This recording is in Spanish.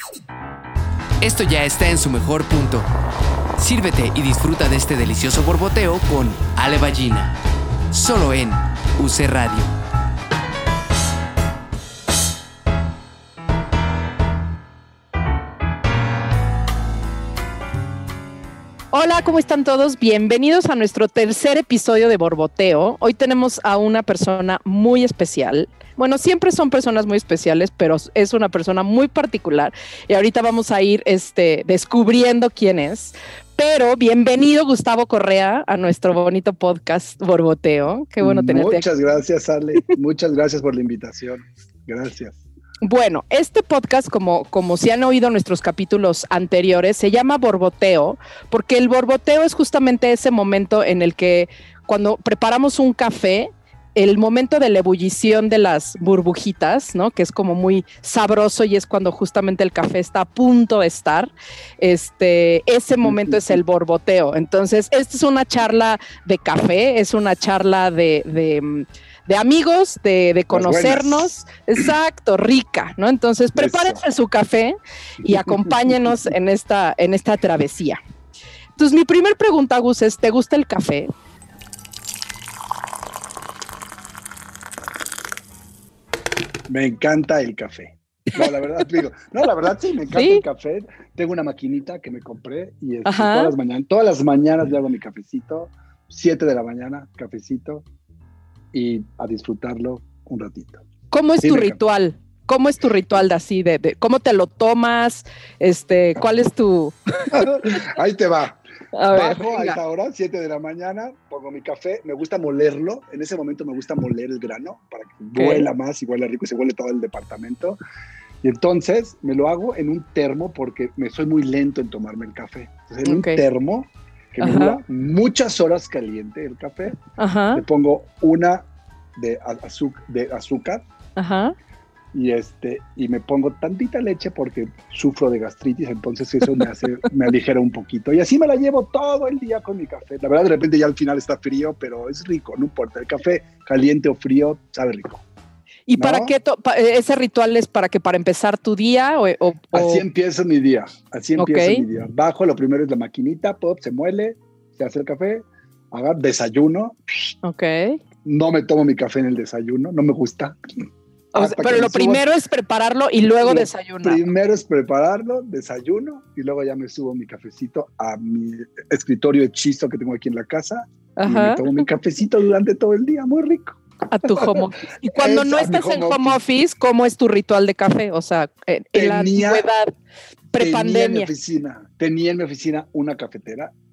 Esto ya está en su mejor punto. Sírvete y disfruta de este delicioso borboteo con Ale Ballina. Solo en UC Radio. Hola, ¿cómo están todos? Bienvenidos a nuestro tercer episodio de Borboteo. Hoy tenemos a una persona muy especial. Bueno, siempre son personas muy especiales, pero es una persona muy particular y ahorita vamos a ir este, descubriendo quién es. Pero bienvenido Gustavo Correa a nuestro bonito podcast Borboteo. Qué bueno tenerte. Muchas gracias, Ale. Muchas gracias por la invitación. Gracias. Bueno, este podcast, como, como si han oído nuestros capítulos anteriores, se llama Borboteo, porque el borboteo es justamente ese momento en el que cuando preparamos un café, el momento de la ebullición de las burbujitas, ¿no? Que es como muy sabroso y es cuando justamente el café está a punto de estar. Este, ese momento es el borboteo. Entonces, esta es una charla de café, es una charla de, de de amigos, de, conocernos. Exacto, rica, ¿no? Entonces, prepárense su café y acompáñenos en esta, en esta travesía. Entonces, mi primer pregunta, Gus, es: ¿te gusta el café? Me encanta el café. No, la verdad, digo, no, la verdad sí, me encanta el café. Tengo una maquinita que me compré y este, todas las mañanas, todas las mañanas le hago mi cafecito, 7 de la mañana, cafecito, y a disfrutarlo un ratito. ¿Cómo es tu ritual? ¿Cómo es tu ritual de así? De, ¿Cómo te lo tomas? Este, ¿Cuál es tu...? Ahí te va. A Bajo a esta hora, 7 de la mañana, pongo mi café, me gusta molerlo, en ese momento me gusta moler el grano para que huela más y huela rico y se huele todo el departamento. Y entonces me lo hago en un termo porque me soy muy lento en tomarme el café. Entonces, en un termo que me dura muchas horas caliente el café. Le pongo una de, de azúcar. Y, este, y me pongo tantita leche porque sufro de gastritis, entonces eso me hace, me aligera un poquito. Y así me la llevo todo el día con mi café. La verdad, de repente ya al final está frío, pero es rico, no importa. El café caliente o frío sabe rico. ¿Y para qué ese ritual es para que para empezar tu día? O, Así empieza mi día. Así empieza mi día. Bajo, lo primero es la maquinita, pop, se muele, se hace el café, haga desayuno. Ok. No me tomo mi café en el desayuno, no me gusta. pero lo primero es prepararlo y luego desayunar. Primero es prepararlo, desayuno y luego ya me subo mi cafecito a mi escritorio hechizo que tengo aquí en la casa. Y me tomo mi cafecito durante todo el día, muy rico a tu home office. Y cuando no estás en home office, ¿cómo es tu ritual de café? O sea, en, la antigüedad, prepandemia. Tenía en mi oficina, tenía en mi oficina una cafetera.